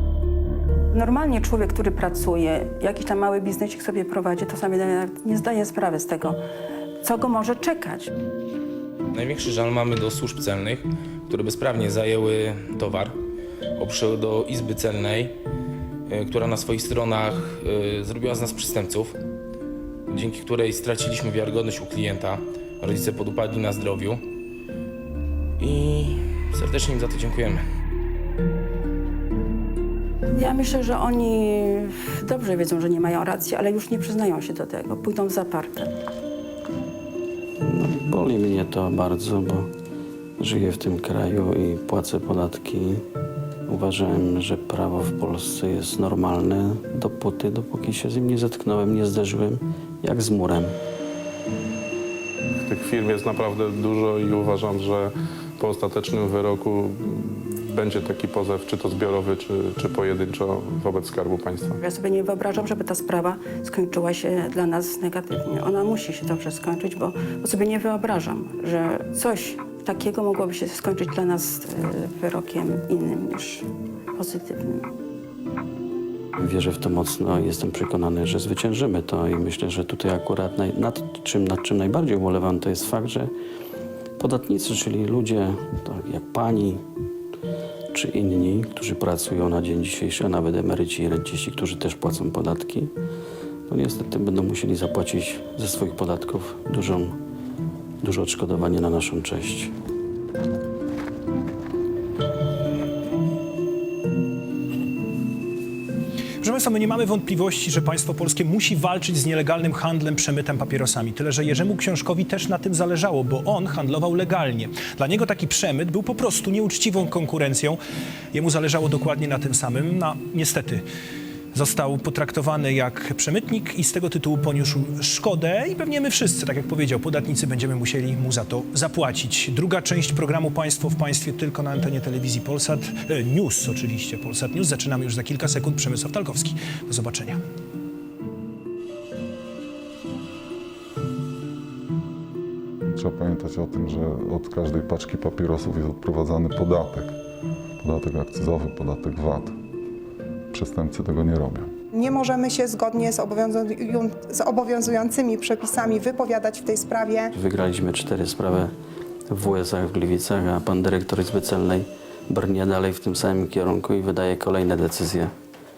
Normalnie człowiek, który pracuje, jakiś tam mały biznesik sobie prowadzi, to sobie nie zdaje sprawy z tego, co go może czekać. Największy żal mamy do służb celnych, które bezprawnie zajęły towar, oprzęły do Izby Celnej, y, która na swoich stronach y, zrobiła z nas przestępców, dzięki której straciliśmy wiarygodność u klienta. Rodzice podupadli na zdrowiu i serdecznie im za to dziękujemy. Ja myślę, że oni dobrze wiedzą, że nie mają racji, ale już nie przyznają się do tego, pójdą w zaparte. No, boli mnie to bardzo, bo żyję w tym kraju i płacę podatki. Uważałem, że prawo w Polsce jest normalne, dopóty, dopóki się z nim nie zetknąłem, nie zderzyłem, jak z murem. Tych firm jest naprawdę dużo i uważam, że po ostatecznym wyroku będzie taki pozew, czy to zbiorowy, czy, czy pojedynczo wobec Skarbu Państwa. Ja sobie nie wyobrażam, żeby ta sprawa skończyła się dla nas negatywnie. Ona musi się dobrze skończyć, bo, bo sobie nie wyobrażam, że coś takiego mogłoby się skończyć dla nas e, wyrokiem innym niż pozytywnym. Wierzę w to mocno i jestem przekonany, że zwyciężymy to i myślę, że tutaj akurat naj, nad, czym, nad czym najbardziej ubolewam, to jest fakt, że Podatnicy, czyli ludzie tak jak pani czy inni, którzy pracują na dzień dzisiejszy, a nawet emeryci i renciści, którzy też płacą podatki, no niestety będą musieli zapłacić ze swoich podatków dużą, duże odszkodowanie na naszą cześć. Proszę my nie mamy wątpliwości, że państwo polskie musi walczyć z nielegalnym handlem, przemytem papierosami. Tyle, że Jerzemu Książkowi też na tym zależało, bo on handlował legalnie. Dla niego taki przemyt był po prostu nieuczciwą konkurencją. Jemu zależało dokładnie na tym samym. No, niestety został potraktowany jak przemytnik i z tego tytułu poniósł szkodę i pewnie my wszyscy, tak jak powiedział, podatnicy będziemy musieli mu za to zapłacić. Druga część programu Państwo w Państwie tylko na antenie telewizji Polsat. E, News oczywiście, Polsat News. Zaczynamy już za kilka sekund. Przemysław Talkowski. Do zobaczenia. Trzeba pamiętać o tym, że od każdej paczki papierosów jest odprowadzany podatek. Podatek akcyzowy, podatek VAT. Przestępcy tego nie robią. Nie możemy się zgodnie z, obowiązują, z obowiązującymi przepisami wypowiadać w tej sprawie. Wygraliśmy cztery sprawy w USA, w Gliwicach, a pan dyrektor Izby Celnej brnie dalej w tym samym kierunku i wydaje kolejne decyzje